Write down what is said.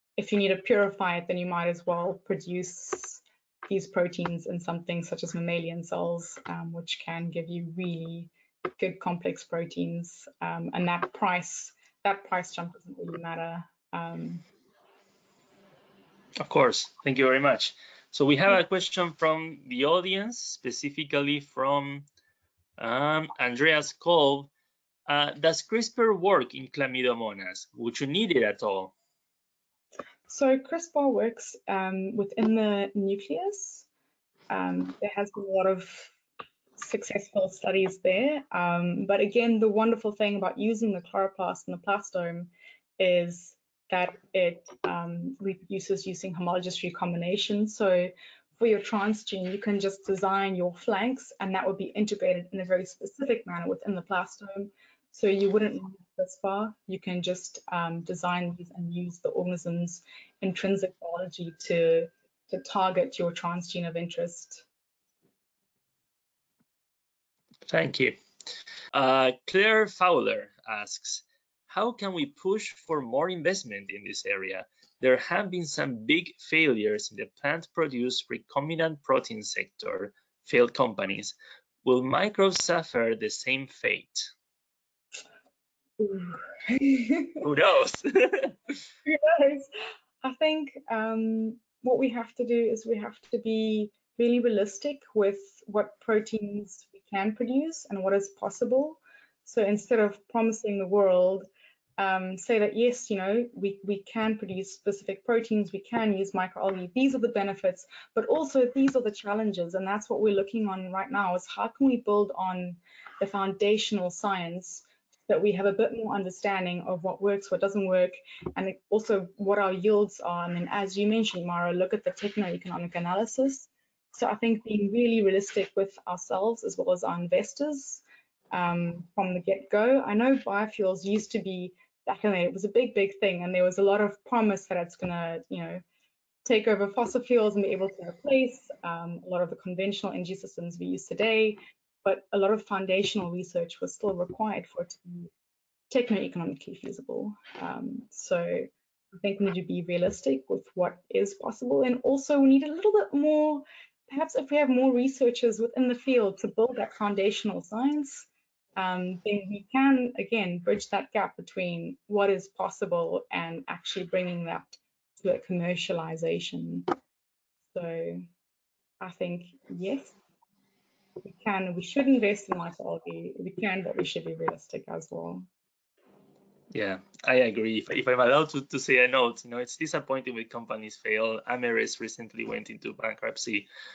if you need to purify it, then you might as well produce these proteins in something such as mammalian cells, um, which can give you really good complex proteins. Um, and that price, that price jump doesn't really matter um, of course, thank you very much. So we have a question from the audience, specifically from um, Andreas Kolb. Uh, does CRISPR work in chlamydomonas? Would you need it at all? So CRISPR works um, within the nucleus. Um, there has been a lot of successful studies there. Um, but again, the wonderful thing about using the chloroplast and the plastome is that it um, reproduces using homologous recombination. So for your transgene, you can just design your flanks and that would be integrated in a very specific manner within the plastome. So you wouldn't need this far. You can just um, design these and use the organism's intrinsic biology to, to target your transgene of interest. Thank you. Uh, Claire Fowler asks, how can we push for more investment in this area? There have been some big failures in the plant-produced recombinant protein sector, failed companies. Will microbes suffer the same fate? Who knows? Who knows? I think um, what we have to do is we have to be really realistic with what proteins we can produce and what is possible. So instead of promising the world, um, say that yes, you know, we, we can produce specific proteins, we can use microalgae, these are the benefits, but also these are the challenges. And that's what we're looking on right now is how can we build on the foundational science that we have a bit more understanding of what works, what doesn't work, and also what our yields are. I mean, as you mentioned, Mara, look at the techno-economic analysis. So I think being really realistic with ourselves as well as our investors um, from the get-go. I know biofuels used to be back in it was a big, big thing, and there was a lot of promise that it's going to, you know, take over fossil fuels and be able to replace um, a lot of the conventional energy systems we use today but a lot of foundational research was still required for it to be techno-economically feasible. Um, so I think we need to be realistic with what is possible, and also we need a little bit more, perhaps if we have more researchers within the field to build that foundational science, um, then we can, again, bridge that gap between what is possible and actually bringing that to a commercialization. So I think, yes, we can, we should invest in microalgae. We can, but we should be realistic as well. Yeah, I agree. If, if I'm allowed to, to say a note, you know, it's disappointing when companies fail. Amyris recently went into bankruptcy,